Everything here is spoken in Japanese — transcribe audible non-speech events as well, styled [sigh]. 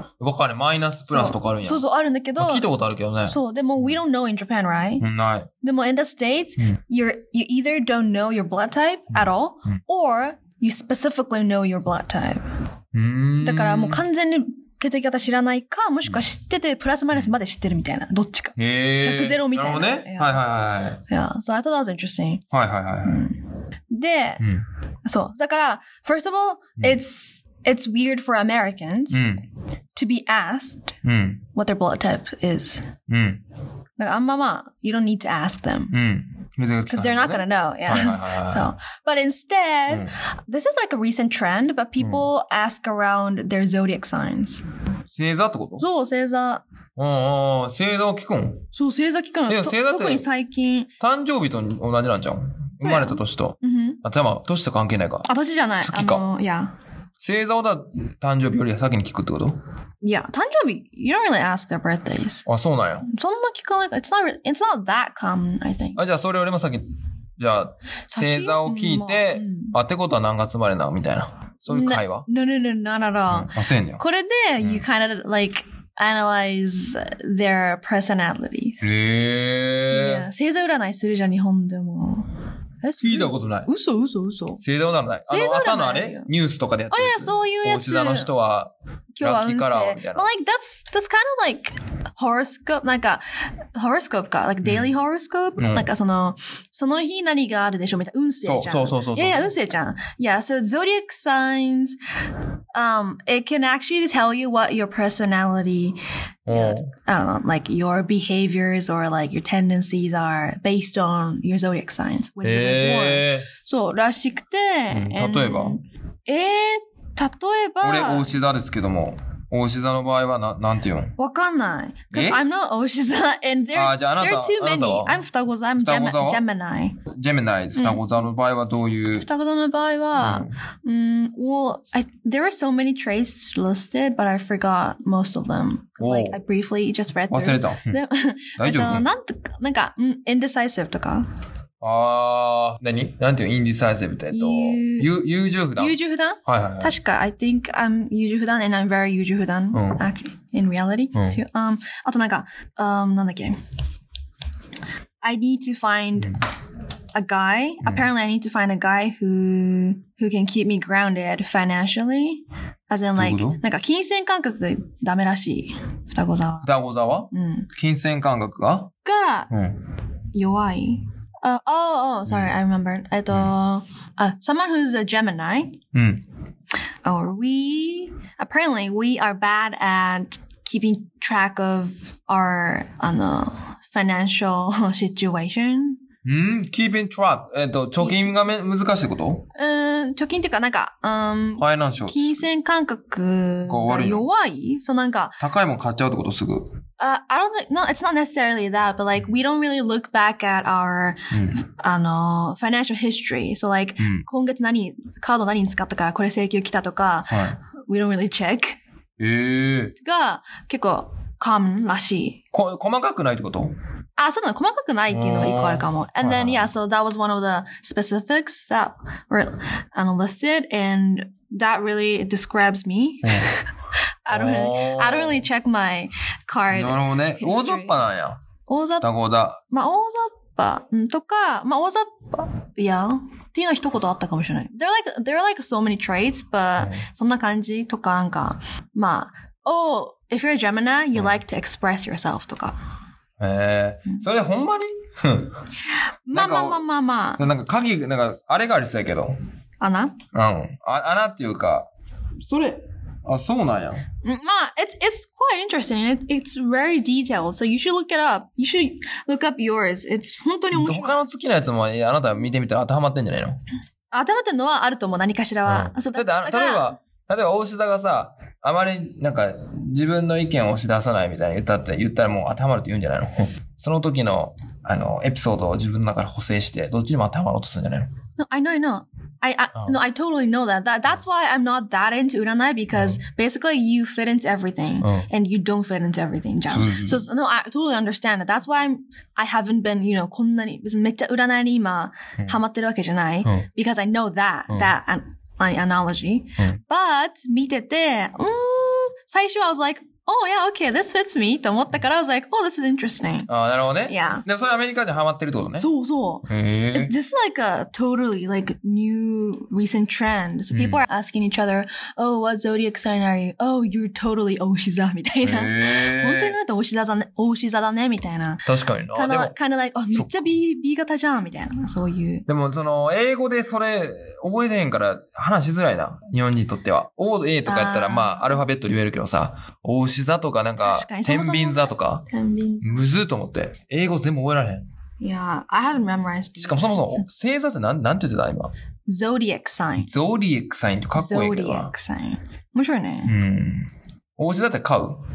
わかんない。マイナスプラスとかあるんや。そうそう、あるんだけど、聞いたことあるけどね。そう、でも we don't know in Japan, right? うんない。 The more in the States, you're you either don't know your blood type at all, or you specifically know your blood type. うーん。だからもう完全に血液型知らないか、もしくは知ってて、プラスマイナスまで知ってるみたいな。どっちか。えー。着ゼロみたいなるほどね。いやはいはいはい。 Yeah, so I thought that was interesting. はいはいはいはい。で、んそう。だから、first of all, it's, it's weird for Americans うん。 to be asked うん。 what their blood type is. うん。だからあんままあ、you don't need to ask them. うん。 because they're not gonna know. Yeah. はい [laughs] はいはい so, はい but instead, this is like a recent trend, but people ask around their zodiac signs. 星座ってことそう、星座。うんうんうん。星座を聞くんそう、星座聞かない。でもと星座って特に最近。誕生日と同じなんじゃん生まれた年と。うん、あ、でも、年と関係ないか。私じゃない。月かあの、いや。星座をだ、誕生日より先に聞くってこといや、誕生日、you don't really ask their birthdays. あ、そうなんや。そんな聞かない。It's not, re- it's not that common, I think. あ、じゃあそれよりも先、じゃあ、先星座を聞いてうん、あ、ってことは何月生まれな、みたいな。そういう会話 No, no, no, not at all. あ、せんねや。これで、you kind of like analyze their personalities. いやへえ。星座占いするじゃん、日本でも。え、する聞いたことない。嘘嘘嘘。今星座占い。あ星座占いの、朝のああるれよニュースとかでやってるあやつ。いやそういうやつお座の人は、日はラッキ運ー勢。カラ But ーみ like たい that's な。that's kind of like horoscope なんか horoscope か like daily horoscope、んなんかそのその日何があるでしょうみたいな運勢じゃん。そうそうそうそうそういやいや運勢じゃん。Yeah, so zodiac signs, um, it can actually tell you what your personality, you お know, う I don't know, like your behaviors or like your tendencies are based on your zodiac signs when you were born. へえ。そう、らしくて。うん例えば and- えー、例え俺、ばお、牛座ですけども、お牛座の場合は、な、なんて言うんわかんない。え Because I'm not Oshiza and there, あ are じゃああな there た are too あな many. たは I'm 双子座、I'm 双子座は Gem- Gemini. ジェミナイズ、双子座の場合はどういう、双子座の場合は、うん、well, I, there are so many traits listed, but I forgot most of them. 'Cause, お Like, I briefly just read 忘れ through. た。 [laughs] で大丈夫えっとなんとか、なんか、うん、indecisive とか、あー、何なんて言うんインディサイゼみたいな。優ゆ優柔不断。優柔不断はいはいはい。確か、I think I'm 優柔不断 and I'm very 優柔不断、ん actually, in reality.、too. Um, あとなんか、um, なんだっけ。I need to find a guy.、Apparently, I need to find a guy who, who can keep me grounded financially. As in ういう like, ことなんか金銭感覚がダメらしい。双子座は。双子座はうん。金銭感覚がが、うん。弱い。あ、oh, oh, sorry, I remember. えっと、あ、someone who's a Gemini. うん。 or we apparently we are bad at keeping track of our あの financial [laughs] situation うん ?keeping track. えっと、貯金がめ難しいことうーん Uh, 貯金っていうかなんかうんファイナンシャル。金銭感覚こうが悪いの弱いそうなんか、高いもん買っちゃうってことすぐ。 uh, I don't think, no, it's not necessarily that, but like we don't really look back at our Hmm. あの financial history. So like、今月何、カード何に使ったからこれ請求来たとか、は we don't really check い。ええー。が結構 common らしい。こ、細かくないってことあ、そうだね。細かくないっていうのが一個あるかも。And はい then, yeah, はい so that was one of the specifics that were um, listed, and that really describes me. [laughs] I don't really, I don't Oh. really check my なる card. ほどね。大雑把なんや。大雑把、双子座。まあ大雑ぱ、うんとか、まあ、大雑把、いや、っていうのは一言あったかもしれない。There are like, there are like so many traits, but、うんそんな感じとか、なんか、まあ、oh, if you're a Gemini, Mm. you like to express yourself とか。えー、それほんまにまあまあまあまあまあそ。れなんか鍵、なんか、あれがありそうやけど。穴うん。あ穴っていうか、それ、あ、そうなんや。 Mm, Ma, it's it's quite interesting. It, it's very detailed, so you should look it up. You should look up yours. It's 本当に面白い。他の好きなやつも、えあなた見てみて当てはまってんじゃないの頭ってのはあると思う、何かしらは。うんそうだってあの、例え、ば、例えば大志田がさ、あまりなんか自分の意見を押し出さないみたいに言ったって、言ったらもう当てはまるって言うんじゃないのその時の、あの、エピソードを自分の中で補正して、どっちにも当てはまろうとするんじゃないの No, I know, I know. I, I Oh. no, I totally know that. That that's why I'm not that into uranai because basically you fit into everything Oh. and you don't fit into everything, [laughs] Jam. so so, no, I totally understand it. That's why I'm I haven't been you know こんなに別にめっちゃ占いに今ハマってるわけじゃない、うん。 because I know that Hmm. Oh. that an, an analogy. Mm. But 見てて、うん、最初 I was like, oh yeah, okay, this fits me と思ったから I was like, oh this is interesting. ああ、なるほどね。 Yeah. でもそれアメリカ人ハマってるってことね。 So so. へえ Is。this like a totally like new recent trend? So people are asking each other, "Oh, what zodiac sign are you? Oh, you're totally [laughs] おうし座みたい Eh. な。本当にへえ。なんかおうし座だね、おうし座だねみたいな。確かにな。かでなも、かな like "Oh, あめっちゃ B B 型じゃんみたいなそういう。でもその、英語でそれ覚えてへんから話しづらいな。日本人にとっては。O、A とかやったら、あーまあ、アルファベットで言えるけどさ、お牛座とかなんか確かに、そ天もそも秤座とか。むずーと思って。英語全部覚えられへん。 Yeah, I haven't memorized. しかもそもそも、星座ってなん、なんて言ってた今。 zodiac sign. ゾーリエックサインってかっこいいけど zodiac。な sign. 面白いうね。ん。お牛座って買う